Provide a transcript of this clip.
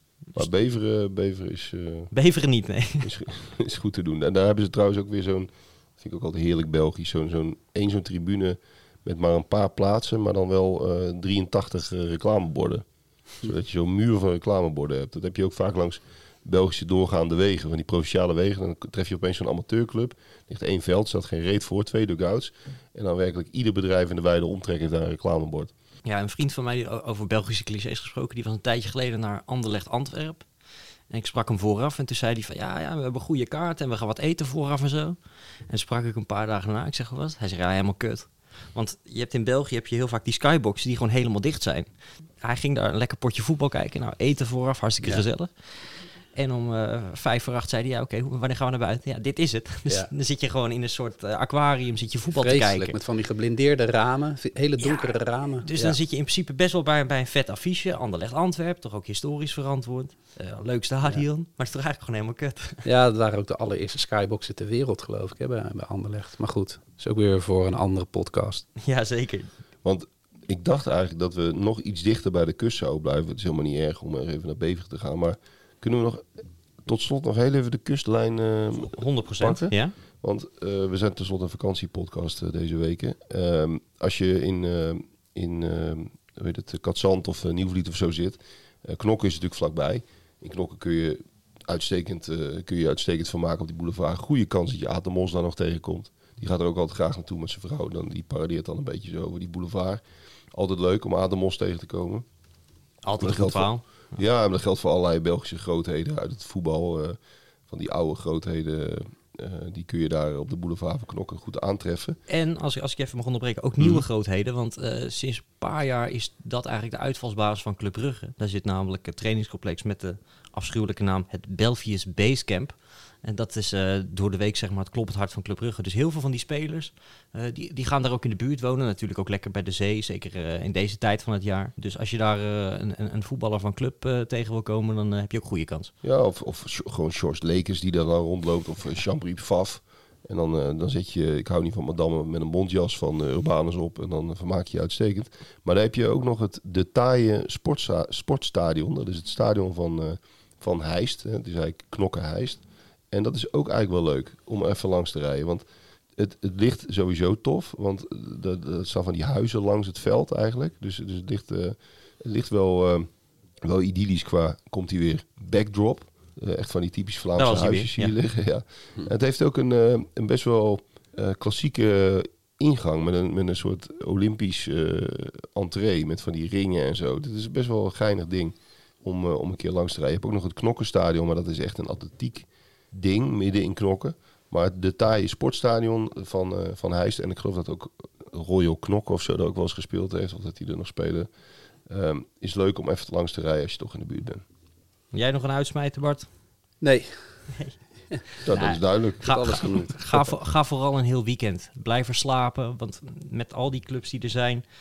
Maar Beveren, Beveren is, Beveren niet, nee. is, is goed te doen. En daar hebben ze trouwens ook weer zo'n, vind ik ook altijd heerlijk Belgisch, zo'n zo'n zo'n tribune met maar een paar plaatsen, maar dan wel eh 83 eh, reclameborden. Zodat je zo'n muur van reclameborden hebt. Dat heb je ook vaak langs Belgische doorgaande wegen, van die provinciale wegen. Dan tref je opeens zo'n amateurclub. Er ligt één veld, staat geen reet voor, twee dugouts. En dan werkelijk ieder bedrijf in de wijde omtrek heeft daar een reclamebord. Ja, een vriend van mij, die over Belgische clichés gesproken, die was een tijdje geleden naar Anderlecht Antwerp. En ik sprak hem vooraf en toen zei hij van ja, ja, we hebben goede kaart en we gaan wat eten vooraf en zo. En sprak ik een paar dagen na, ik zeg wat? Hij zei ja, helemaal kut. Want je hebt in België heb je heel vaak die skyboxen die gewoon helemaal dicht zijn. Hij ging daar een lekker potje voetbal kijken. Nou, eten vooraf, hartstikke Ja. gezellig. En om eh, vijf voor acht zei hij, ja oké, wanneer gaan we naar buiten? Ja, dit is het. Dus Ja. dan zit je gewoon in een soort eh, aquarium, zit je voetbal te kijken. met van die geblindeerde ramen, hele donkere ramen. Dus Ja. dan zit je in principe best wel bij, bij een vet affiche. Anderlecht Antwerp, toch ook historisch verantwoord. Eh, leuk stadion, maar het is toch eigenlijk gewoon helemaal kut. Ja, dat waren ook de allereerste skyboxen ter wereld, geloof ik, hè, bij, bij Anderlecht. Maar goed, is ook weer voor een andere podcast. Ja, zeker. Want ik dacht eigenlijk dat we nog iets dichter bij de kust zouden blijven. Het is helemaal niet erg om er even naar Bevig te gaan. Maar kunnen we nog tot slot nog heel even de kustlijn eh 100%, pakken? ja. Want eh, we zijn tenslotte een vakantiepodcast eh, deze weken. Ehm, als je in, eh, in eh, hoe heet het, Katzand of uh, Nieuwvliet of zo zit. Knokken is natuurlijk vlakbij. In Knokken kun je uitstekend, kun je uitstekend van maken op die boulevard. Goede kans dat je Aad de Mos daar nog tegenkomt. Die gaat er ook altijd graag naartoe met zijn vrouw. Dan, die paradeert dan een beetje zo over die boulevard. Altijd leuk om Aad de Mos tegen te komen. Altijd een goed geldt verhaal. voor- Ja, maar dat geldt voor allerlei Belgische grootheden uit het voetbal. eh, van die oude grootheden, eh, die kun je daar op de boulevard van Knokken goed aantreffen. En als, ik- als ik even mag onderbreken, ook nieuwe Mhm. grootheden. Want eh, sinds een paar jaar is dat eigenlijk de uitvalsbasis van Club Brugge. Daar zit namelijk het trainingscomplex met de afschuwelijke naam het Belfius Basecamp. En dat is eh, door de week zeg maar het kloppend hart van Club Brugge. Dus heel veel van die spelers, eh, die, die gaan daar ook in de buurt wonen. Natuurlijk ook lekker bij de zee, zeker eh, in deze tijd van het jaar. Dus als je daar een, een, voetballer van club tegen wil komen, dan heb je ook goede kans. Ja, of, of gewoon Sjors Lekers die daar dan rondloopt. Of uh, Jean-Briep Faf. En dan, eh, dan zet je, ik hou niet van madame met een bontjas van uh, Urbanus op. En dan vermaak je je uitstekend. Maar dan heb je ook nog het de taaie sportsta sportstadion. Dat is het stadion van, van Heist. Hè. Het is eigenlijk knokken Heist. En dat is ook eigenlijk wel leuk om even langs te rijden. Want het, het ligt sowieso tof. Want er er staan van die huizen langs het veld eigenlijk. Dus, dus het, ligt, eh, het ligt wel, eh, wel idyllisch qua, komt hij weer, backdrop. Eh, echt van die typisch Vlaamse hij huisjes hier ja. liggen. Ja. En het heeft ook een, eh, een best wel eh, klassieke ingang met een, met een soort Olympisch eh entree met van die ringen en zo. Dit is best wel een geinig ding om, eh, om een keer langs te rijden. Je hebt ook nog het Knokkenstadion, maar dat is echt een atletiek ding midden in Knokken. Maar de taaie sportstadion van, eh van Heist, en ik geloof dat ook Royal Knokken of zo er ook wel eens gespeeld heeft, of dat die er nog spelen, ehm, is leuk om even langs te rijden als je toch in de buurt bent. Jij nog een uitsmijter, Bart? Nee. Ja, dat is duidelijk. Ga, Alles ga, ga, voor- ga vooral een heel weekend. Blijf er slapen, want met al die clubs die er zijn,